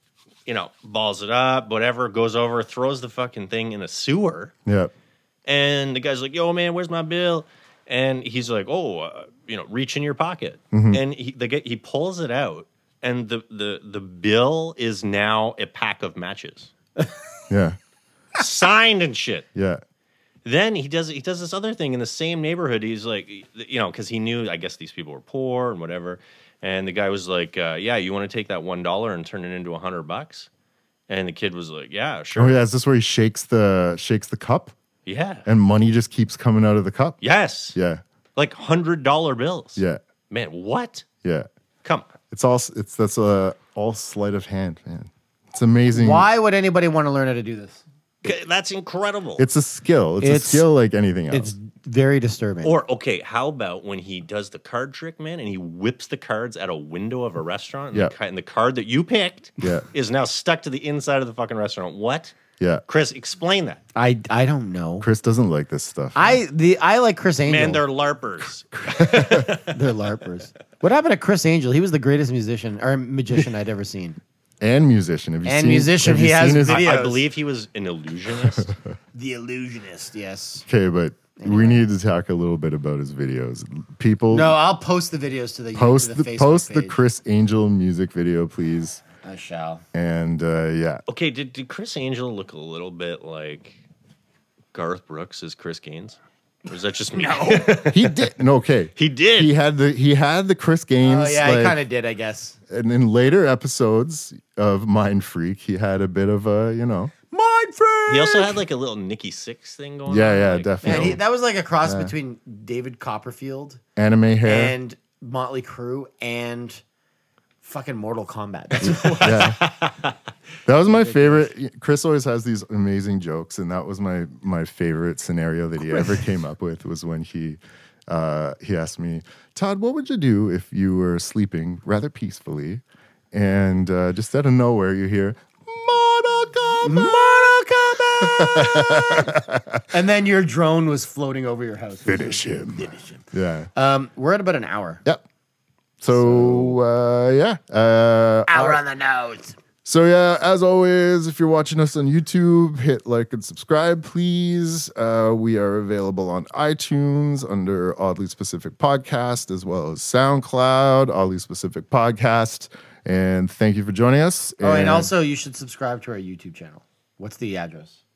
you know balls it up, whatever goes over, throws the fucking thing in a sewer, yeah. and the guy's like, "Yo, man, where's my bill?" And he's like, "Oh, uh, you know, reach in your pocket," and he the, guy- he pulls it out, and the the the bill is now a pack of matches, Yeah. signed and shit. Yeah. then he does he does this other thing in the same neighborhood. He's like, you know, because he knew I guess these people were poor and whatever. And the guy was like, uh, "Yeah, you want to take that one dollar and turn it into a hundred bucks?" And the kid was like, "Yeah, Oh sure, yeah, is this where he shakes the shakes the cup yeah, and money just keeps coming out of the cup? yes, Yeah. like hundred dollar bills." Yeah. man, what? Yeah. Come on, It's all s- it's that's uh, all sleight of hand, man. It's amazing. Why would anybody want to learn how to do this? G- that's incredible. It's a skill. It's, It's- a skill like anything else. It's very disturbing. or okay, how about when he does the card trick, man, and he whips the cards out a window of a restaurant, and, Yeah. the, ki- and the card that you picked Yeah. is now stuck to the inside of the fucking restaurant. What? yeah. Chris, explain that. I, I don't know. Chris doesn't like this stuff. I the I like Chris Angel. Man, they're LARPers. They're larpers. what happened to Chris Angel? He was the greatest musician or magician I'd ever seen. and musician. Have you And seen, musician, have he you has seen his- video- I Yes. believe he was an illusionist. The Illusionist, yes. Okay, but we need to talk a little bit about his videos. People, No, I'll post the videos to the post to the, Facebook post the page. Chris Angel music video, please. I shall. And uh, yeah, okay, did, did Chris Angel look a little bit like Garth Brooks as Chris Gaines? Or is that just me? No. he did. No, okay, he did. he had the he had the Chris Gaines. Oh yeah, I like- kind of did, I guess. And in later episodes of Mind Freak, he had a bit of a you know. Mind He also had like a little Nikki Six thing going on. Yeah, yeah, like- definitely. Man, he, that was like a cross between David Copperfield Anime hair. and Motley Crue and fucking Mortal Kombat. That's- yeah. That was my favorite. Chris always has these amazing jokes, and that was my my favorite scenario that he ever came up with was when he uh, he asked me, Todd, what would you do if you were sleeping rather peacefully, and uh, just out of nowhere you hear Mortal Kombat? and then your drone was floating over your house. Finish him. Uh, Yeah. Um, we're at about an hour. yep. So, uh, yeah. Uh, Hour on the nose. So yeah, as always, if you're watching us on YouTube, hit like and subscribe, please. Uh, we are available on iTunes under Oddly Specific Podcast, as well as SoundCloud, Oddly Specific Podcast. And thank you for joining us. Oh, and also you should subscribe to our YouTube channel. What's the address?